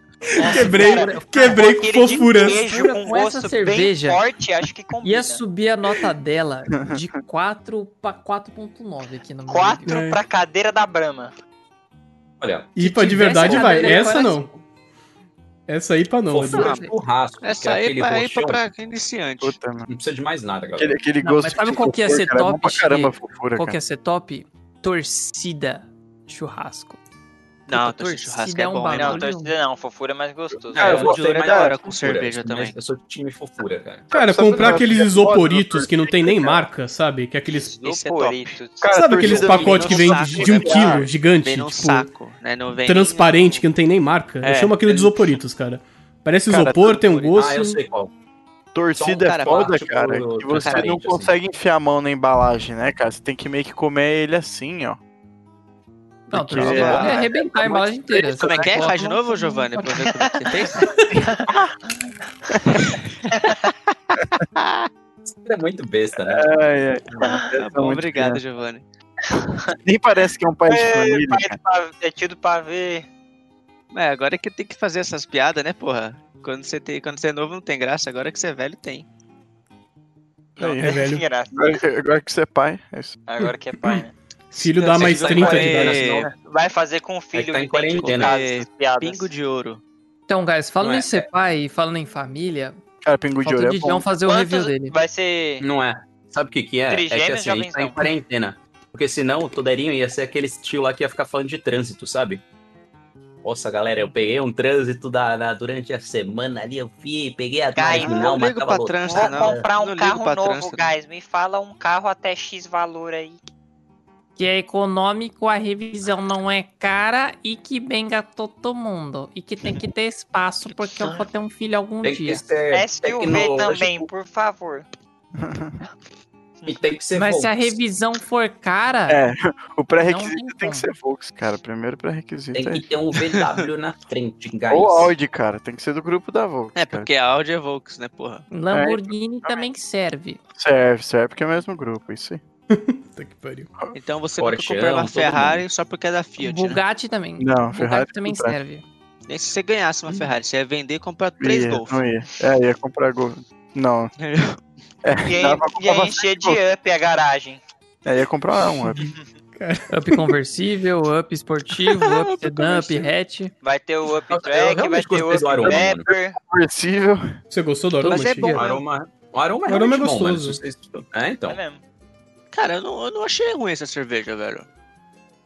Quebrei, quebrei com Aquele de fofura. queijo Fofura com com essa gosto cerveja. é bem forte, acho que combina. Ia subir a nota dela de 4 pra 4.9 aqui no meu review. É. 4 pra cadeira da Brahma. Olha, IPA de tivesse verdade uma vai. dele, Essa parece- não. Essa IPA não. é fofura não. de churrasco. que Essa é aí aquele pra, aí roxão, pra iniciante. Puta, mano. Não precisa de mais nada, galera. Aquele, aquele Não, gosto mas sabe de qual que ia fofura, ser cara, é bom top, pra caramba, Chique? fofura, Qual cara. que ia ser top? Torcida churrasco. Não, Puta, torcida de churrasco torcida é é um bom. né? bagulho. Não, torcida não, fofura é mais gostoso. Cara, Ah, eu gostei juro, mais é da hora das com fofuras, cerveja mas também. Eu sou time fofura, cara. Cara, Sabe comprar pra- aqueles é foda, isoporitos doutor. que não tem nem Cara. marca, sabe? Que é aqueles. Esse é Isoporitos. Cara, sabe aqueles torcida pacotes que vem vem num de, saco, de um né? quilo, gigante, Vem num tipo, saco, né? Não vem transparente, que não tem nem marca? Eu É, chamo aquilo de ele- isoporitos, cara. Parece Cara, isopor, tem um isoporitos. gosto. Ah, eu sei qual. Torcida Só um cara é foda, baixo cara, pro- que você transparente, não assim. consegue enfiar a mão na embalagem, né, cara? Você tem que meio que comer ele assim, ó. Não, Porque- torcida Ah, é arrebentar a embalagem inteira. Como é que é? Você Faz de coloca- novo, Giovanni? Pra eu ver como é que fez. É muito besta, né? Ai, ai, Tá bom, Obrigado, Giovanni. Nem parece que é um pai de família. pai cara. do pavê- É tido pra ver. É, agora é que tem que fazer essas piadas, né, porra? Quando você, tem, quando você é novo não tem graça, agora que você é velho tem. Aí, É velho. Engraçado. Agora, que- agora que você é pai, é isso. Agora que é pai, né? Filho dá mais Você é, 30 de vai- idade, Vai fazer com o filho um É que tá em que tem que quarentena. contar essas piadas. Pingo de ouro. Então, guys, falando Não é, em ser pai e falando em família, Cara, pingo de falta ouro o é bom. Didião fazer o review Quantos dele. vai ser... Não é. Sabe o que que é? é que Trigêmeos assim, a gente tá em jovenzão. quarentena. Porque senão o Toderinho ia ser aquele tio lá que ia ficar falando de trânsito, sabe? Nossa, galera, eu peguei um trânsito da, da- durante a semana ali, eu fui, peguei a Cara, tarde, eu não, não mas ligo tava pra trânsito, lotado. Vou comprar não um ligo carro pra novo, trânsito, não. guys. Me fala um carro até X valor aí. Que é econômico, a revisão não é cara e que benga todo mundo. E que tem que ter espaço, porque eu vou ter um filho algum Tem dia. É, que ser SUV tecnológico também, por favor. e tem que ser Mas se a Volks. revisão for cara, É, o Não tem pré-requisito tem como. que ser Volks, cara. Primeiro pré-requisito Tem é. que ter um VW na frente, guys. Ou Audi, cara. Tem que ser do grupo da Volks. É, cara. porque a Audi é Volks, né, porra? Lamborghini também serve. Serve, serve porque é o mesmo grupo, isso aí. Puta que pariu. Então você nunca Porsche, comprar uma todo Ferrari só porque é da Fiat, né? Bugatti também. Não, Ferrari é Bugatti também não dá. serve. Nem se você ganhasse uma Ferrari, você ia vender e comprar três ia, Golf. Não ia. É, ia comprar Golf. Não, E aí, Dá pra e aí comprar encher de up a garagem. é, ia comprar um. é. Up conversível, up esportivo, up sedã, up conversível. hatch. Vai ter o up Eu track, realmente vai gostei ter o do up aroma, mano. pepper. Conversível. Você gostou do aroma? Mas é bom, O Chiquinha? aroma, o aroma, O aroma é realmente bom, gostoso. mano, se vocês- É, É então. mesmo. Cara, eu não, eu não achei ruim essa cerveja, velho.